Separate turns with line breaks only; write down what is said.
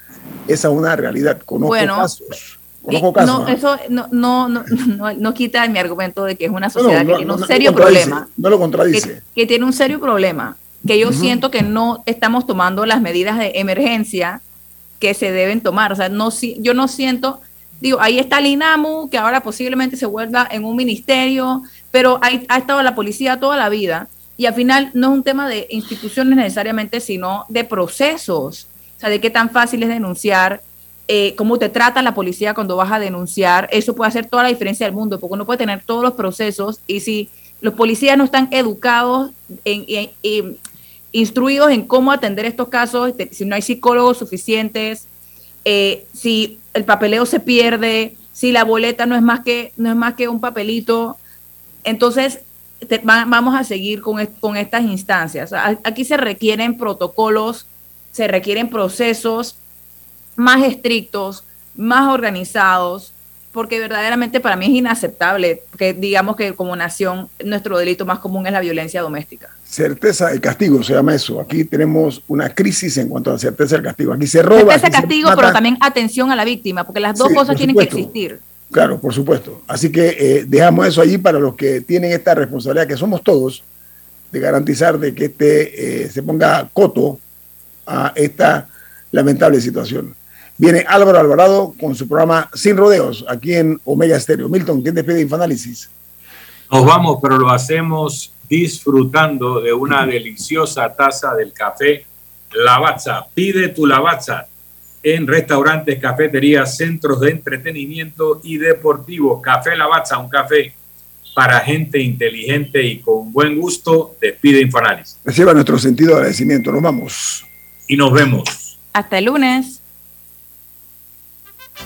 Esa es una realidad. Conozco bueno, casos
no, eso no, no, no, no, quita mi argumento de que es una sociedad que tiene un serio problema.
No lo contradice.
Que, tiene un serio problema, que yo siento que no estamos tomando las medidas de emergencia que se deben tomar. O sea, no, yo no siento, digo, ahí está el INAMU, que ahora posiblemente se vuelva en un ministerio, pero ahí ha estado la policía toda la vida. Y al final no es un tema de instituciones necesariamente, sino de procesos. O sea, de qué tan fácil es denunciar, eh, cómo te trata la policía cuando vas a denunciar, eso puede hacer toda la diferencia del mundo, porque uno puede tener todos los procesos y si los policías no están educados, en, instruidos en cómo atender estos casos, si no hay psicólogos suficientes, eh, si el papeleo se pierde, si la boleta no es más que, no es más que un papelito, entonces vamos a seguir con, con estas instancias. Aquí se requieren protocolos, se requieren procesos más estrictos, más organizados, porque verdaderamente para mí es inaceptable que digamos que como nación nuestro delito más común es la violencia doméstica.
Certeza del castigo se llama eso. Aquí tenemos una crisis en cuanto a certeza del castigo. Aquí se roba.
Certeza del castigo, pero también atención a la víctima, porque las dos cosas tienen que existir.
Claro, por supuesto. Así que eh, dejamos eso allí para los que tienen esta responsabilidad, que somos todos, de garantizar de que este, eh, se ponga coto a esta lamentable situación. Viene Álvaro Alvarado con su programa Sin Rodeos, aquí en Omega Estéreo. Milton, ¿quién despide Infoanálisis?
Nos vamos, pero lo hacemos disfrutando de una deliciosa taza del café Lavazza. Pide tu Lavazza en restaurantes, cafeterías, centros de entretenimiento y deportivos. Café Lavazza, un café para gente inteligente y con buen gusto. Despide Infoanálisis.
Reciba nuestro sentido de agradecimiento. Nos vamos.
Y nos vemos.
Hasta el lunes.